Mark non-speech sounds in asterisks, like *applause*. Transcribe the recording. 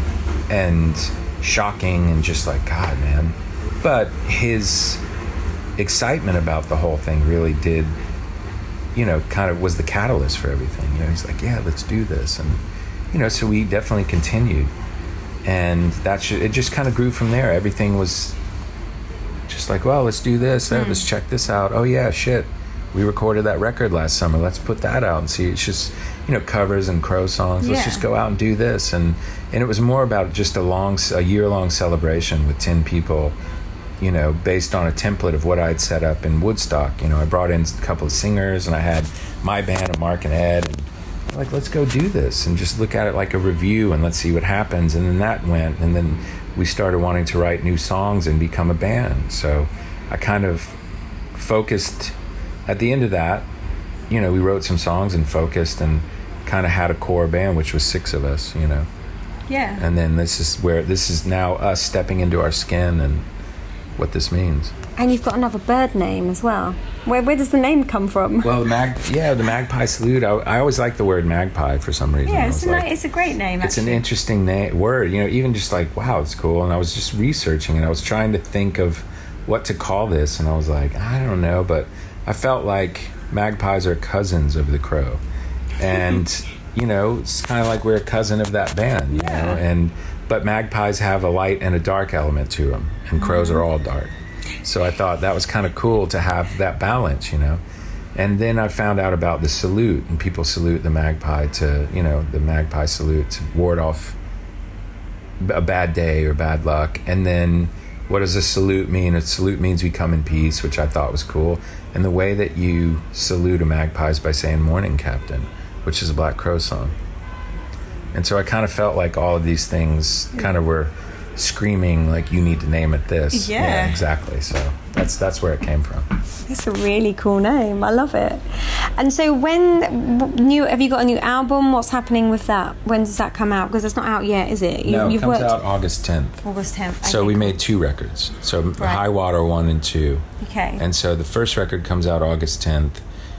and shocking and just like God, man. But his excitement about the whole thing really did, you know, kind of was the catalyst for everything. You know, he's like, yeah, let's do this, and you know, so we definitely continued, and that sh- it just kind of grew from there. Everything was just like, well, let's do this. Uh, Let's check this out. Oh yeah, shit. We recorded that record last summer. Let's put that out and see. It's just, you know, covers and Crowes songs. Let's just go out and do this. And and it was more about just a long, a year long celebration with ten people. You know, based on a template of what I'd set up in Woodstock. You know, I brought in a couple of singers and I had my band of Mark and Ed. And like, let's go do this and just look at it like a review and let's see what happens. And then that went, and then we started wanting to write new songs and become a band. So I kind of focused at the end of that. You know, we wrote some songs and focused and kind of had a core band, which was six of us. You know, Yeah. and then this is where this is now us stepping into our skin and what this means. And you've got another bird name as well. Where, where does the name come from? Well, the mag, yeah, the magpie salute. I, I always like the word magpie for some reason. yeah, it's a, like- it's a great name. it's an interesting na- word you know even just like wow it's cool and i was just researching and i was trying to think of what to call this and i was like i don't know but i felt like magpies are cousins of the crow and *laughs* you know it's kind of like we're a cousin of that band you know and but magpies have a light and a dark element to them and crows are all dark So I thought that was kind of cool to have that balance, you know. And then I found out about the salute, and people salute the magpie to, you know, the magpie salute to ward off a bad day or bad luck. And then what does a salute mean? A salute means we come in peace, which I thought was cool. And the way that you salute a magpie is by saying morning, Captain, which is a Black Crowes song. And so I kind of felt like all of these things kind of were screaming like you need to name it this. Yeah. exactly. So that's that's where it came from. It's a really cool name. I love it. And so, when new have you got a new album? What's happening with that? When does that come out? Because it's not out yet, is it? You, no, it you've comes worked out August 10th. August 10th. So we made two records. So Right. High Water 1 and 2. Okay. And so the first record comes out August 10th,